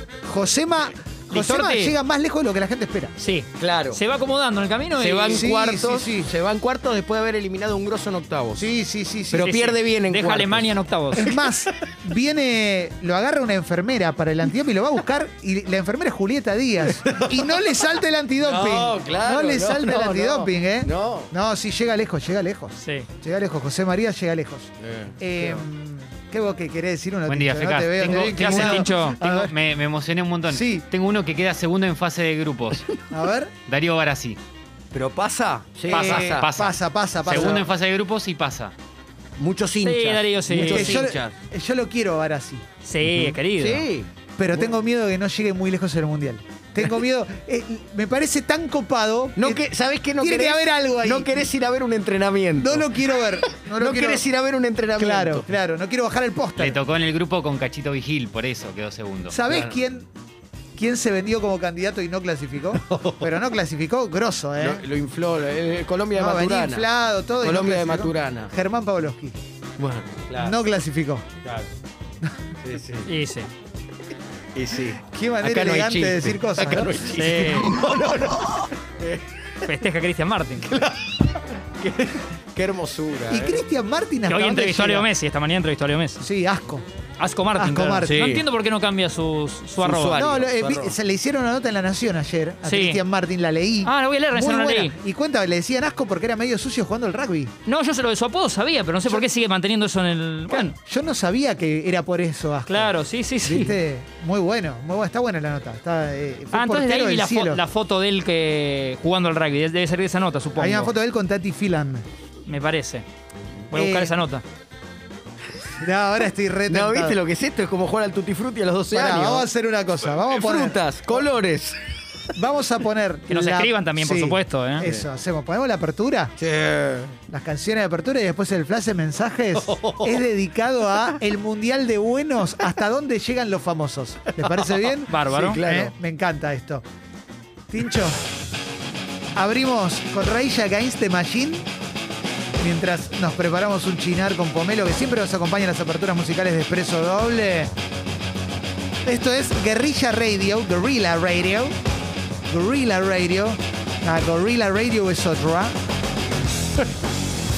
Josema, Josema Listorti. llega más lejos de lo que la gente espera. Sí. Claro. Se va acomodando en el camino y Se van sí, cuartos. sí, sí. Se van cuartos después de haber eliminado un grosso en octavos. Sí, sí, sí, sí. Pero Sí, sí. pierde bien en Deja a cuartos. Alemania en octavos. Es más, viene, lo agarra una enfermera para el antidoping, lo va a buscar y la enfermera es Julieta Díaz. Y no le salta el antidoping. No, claro, No le no, salta no, el antidoping, no. ¿eh? No. No, sí, llega lejos, llega lejos. Sí. Llega lejos, José María llega lejos. Eh, ¿Qué vos que querés decir uno? Buen día, Tincho? No Fecas. te veo, Tengo- te veo ¿Qué haces, indignado. Tincho? A Tengo- ver, me, me emocioné un montón. Sí. Tengo uno que queda segundo en fase de grupos. a ver, Eh, Darío Barassi. Pero pasa. Sí, Pasa, pasa. pasa, pasa, pasa. Segundo en fase de grupos y pasa. Muchos hinchas. Darío, sí. Muchos Eh, yo, hinchas. yo lo quiero ahora sí, Sí, querido. Sí. pero tengo miedo de que no llegue muy lejos el Mundial. Tengo miedo, eh, me parece tan copado. No que, ¿Sabés qué? No Eh, Tiene que querés, haber algo ahí. No querés ir a ver un entrenamiento. No lo quiero ver. No, lo No quiero- querés ir a ver un entrenamiento. Claro, claro, no quiero bajar el Le póster. tocó en el grupo con Cachito Vigil, por eso quedó segundo. ¿Sabés quién, quién se vendió como candidato y no clasificó? Pero no clasificó, grosso, ¿eh? Lo, lo infló. eh, Colombia No, de venía Maturana. inflado, todo. y no Colombia de clasificó. Maturana. Germán Pavlovsky. Bueno, claro. No clasificó. Sí, sí. Y sí. Y sí. Qué manera Acá no hay elegante de chiste. decir cosas. Acá ¿no? no hay chiste. Sí. Festeja Cristian Martin. Qué hermosura. Y eh. Cristian Martín Que hasta hoy dónde entrevistó a llega? Leo Messi. Esta mañana entrevistó a Leo Messi. Sí, asco. Asco Martin. Asco claro. Martin. No Sí. entiendo por qué no cambia su, su, arroba. usuario. No, lo- eh, vi- Barro. se le hicieron una nota en La Nación ayer a Sí. Cristian Martín, la leí. Ah, la voy a leer, esa Muy no la buena. leí. Y cuenta, le decían asco porque era medio sucio jugando al rugby. No, yo se lo de su apodo sabía, pero no sé por qué sigue manteniendo eso en el. Bueno, Yo no sabía que era por eso asco. claro, sí, sí, sí. ¿Viste? Muy bueno, muy bueno. Está buena la nota. Está, eh, fue Ah, entonces portero de ahí vi del la, fo- cielo. la foto de él que jugando al rugby. Debe ser de esa nota, supongo. Hay una foto de él con Tati Filan. Me parece. Voy a buscar Eh, esa nota. No, ahora estoy re No, tentado. ¿viste lo que es esto? Es como jugar al Tutti Frutti a los 12 Pará, años. vamos a hacer una cosa. Vamos a Eh, poner. Frutas, colores. Vamos a poner. Que nos escriban también, por supuesto, ¿eh? Eso, hacemos. Ponemos la apertura, las canciones de apertura y después el flash de mensajes es dedicado a el mundial de buenos, hasta dónde llegan los famosos. ¿Les parece bien? Bárbaro. Sí, claro. ¿Eh? Me encanta esto. Tincho, abrimos con Rage Against the Machine. Mientras nos preparamos un chinar con pomelo que siempre nos acompaña en las aperturas musicales de Expreso Doble. Esto es Guerrilla Radio, Guerrilla Radio. Gorilla Radio. La Gorilla Radio es otra.